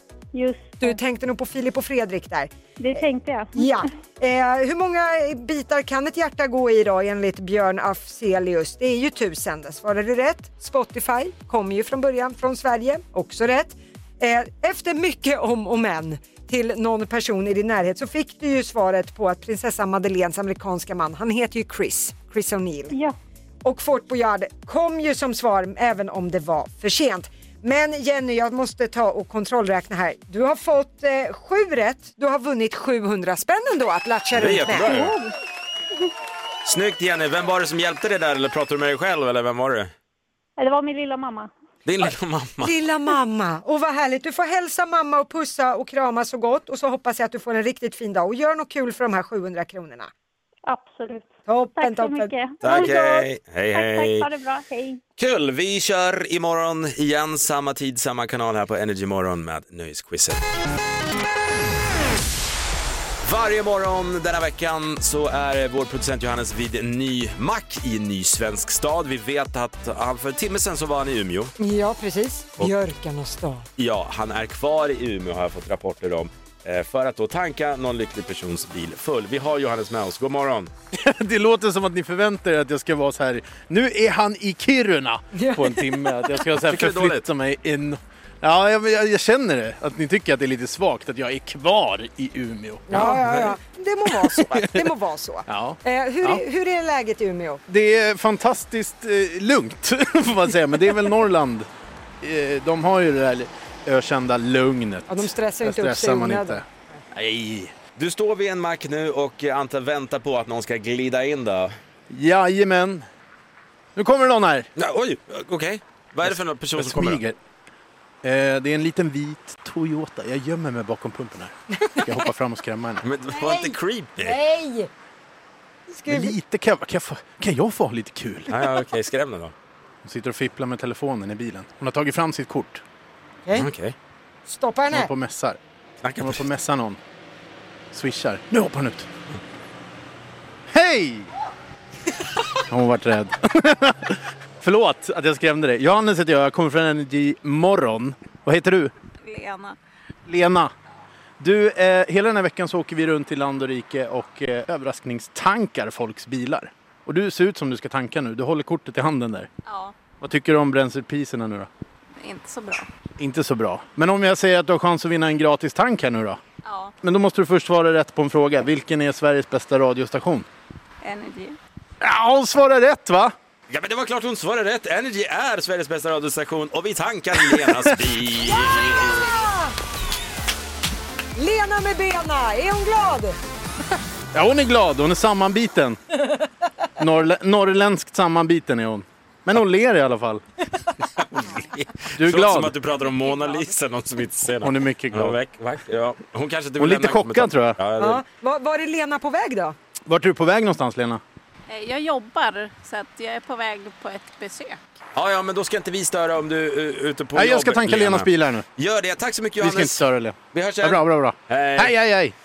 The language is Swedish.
Just Du tänkte nog på Filip och Fredrik där. Det tänkte jag. Ja. Eh, hur många bitar kan ett hjärta gå i då enligt Björn Afzelius? Det är ju tusen, där svarade du rätt. Spotify kommer ju från början från Sverige, också rätt. Eh, efter mycket om och men till någon person i din närhet så fick du ju svaret på att prinsessa Madeleines amerikanska man, han heter ju Chris, Chris O'Neill. Och Fort Boyard kom ju som svar även om det var för sent. Men Jenny, jag måste ta och kontrollräkna här. Du har fått eh, sju rätt. Du har vunnit 700 spänn ändå att latcha Det är runt jättebra med. ju. Snyggt Jenny, vem var det som hjälpte dig där eller pratade du med dig själv eller vem var det? Det var min lilla mamma. Din lilla mamma. Lilla mamma, och vad härligt. Du får hälsa mamma och pussa och krama så gott och så hoppas jag att du får en riktigt fin dag och gör något kul för de här 700 kronorna. Absolut. Toppen, Tack så toppen. mycket. Tack, Ha det gott. hej. Hej, Tack, hej. Tack, ha det bra. Hej. Kul, vi kör imorgon igen, samma tid, samma kanal här på Energy Morgon med Nöjesquizet. Varje morgon denna veckan så är vår producent Johannes vid en ny mack i en ny svensk stad. Vi vet att han för en timme sedan så var han i Umeå. Ja, precis. Björkan och stan. Ja, han är kvar i Umeå har jag fått rapporter om. eh, För att då tanka någon lycklig persons bil full. Vi har Johannes med oss, god morgon. Det låter som att ni förväntar er att jag ska vara så här. Nu är han i Kiruna på en timme. Att jag ska så här Tycker du det är förflytta mig in. Ja, jag, jag, jag känner det. Att ni tycker att det är lite svagt att jag är kvar i Umeå. Ja, ja, ja. Det må vara så. Det må vara så. Ja. Eh, hur, Ja. är, hur är läget i Umeå? Det är fantastiskt eh, lugnt, får man säga. Men det är väl Norrland. Eh, de har ju det där ökända lugnet. Ja, de stressar ju Där inte upp sig i stressar man onödan. inte. Nej. Du står vid en mack nu och eh, Ante väntar på att någon ska glida in då. Jajamän. Nu kommer det någon här. Ja, oj, okej. Vad är det för en person Jag som kommer? då? smyger. Eh, det är en liten vit Toyota. Jag gömmer mig bakom pumpen här. Ska jag hoppa fram och skrämma henne? Men var inte creepy. Nej! Men lite kan, jag- kan, jag få, kan jag få ha lite kul? Ja, ja, okej, skräm den då. Hon sitter och fipplar med telefonen i bilen. Hon har tagit fram sitt kort. Okej. Stoppa Hon håller henne! på och mässar. Hon håller på och mässar någon. Swishar. Nu hoppar hon ut. Hej! Hon vart rädd. Förlåt att jag skrämde dig. Johannes heter jag. Jag kommer från Energy Morgon. Vad heter du? Lena. Lena. Du, eh, hela den här veckan så åker vi runt i land och rike och eh, överraskningstankar folks bilar. Och du ser ut som du ska tanka nu. Du håller kortet i handen där. Ja, Vad tycker du om bränslepriserna nu då? inte så bra. Inte så bra. Men om jag säger att du har chans att vinna en gratis tank här nu då? Ja, Men då måste du först svara rätt på en fråga. Vilken är Sveriges bästa radiostation? energy. Ja, hon svarar rätt va? Ja men det var klart hon svarade rätt. Energy är Sveriges bästa radiostation och vi tankar Lenas bil. Lena med bena, är hon glad? Ja, hon är glad. Hon är sammanbiten. Norrlä- norrländskt sammanbiten är hon. Men hon ler i alla fall. Du är Låter glad. som att du pratar om Mona Lisa, någon som inte ser det. Hon är mycket glad. Ja, vack- vack- ja. Hon kanske inte Hon är vill lite lämna en chockad, kommentar. tror jag. Ja, det- Ja. Var, var är Lena på väg då? Vart är du på väg någonstans Lena? Eh, Jag jobbar så att jag är på väg på ett besök. Ja, ja, men då ska inte vi störa om du eh, är ute på Nej, jag jobb, ska tanka Lena. Lenas bil här nu. Gör det. Tack så mycket Vi Johannes. ska inte störa Lena. Vi hörs Ja, sen. bra, bra, bra. Hej. Hej, hej, hej.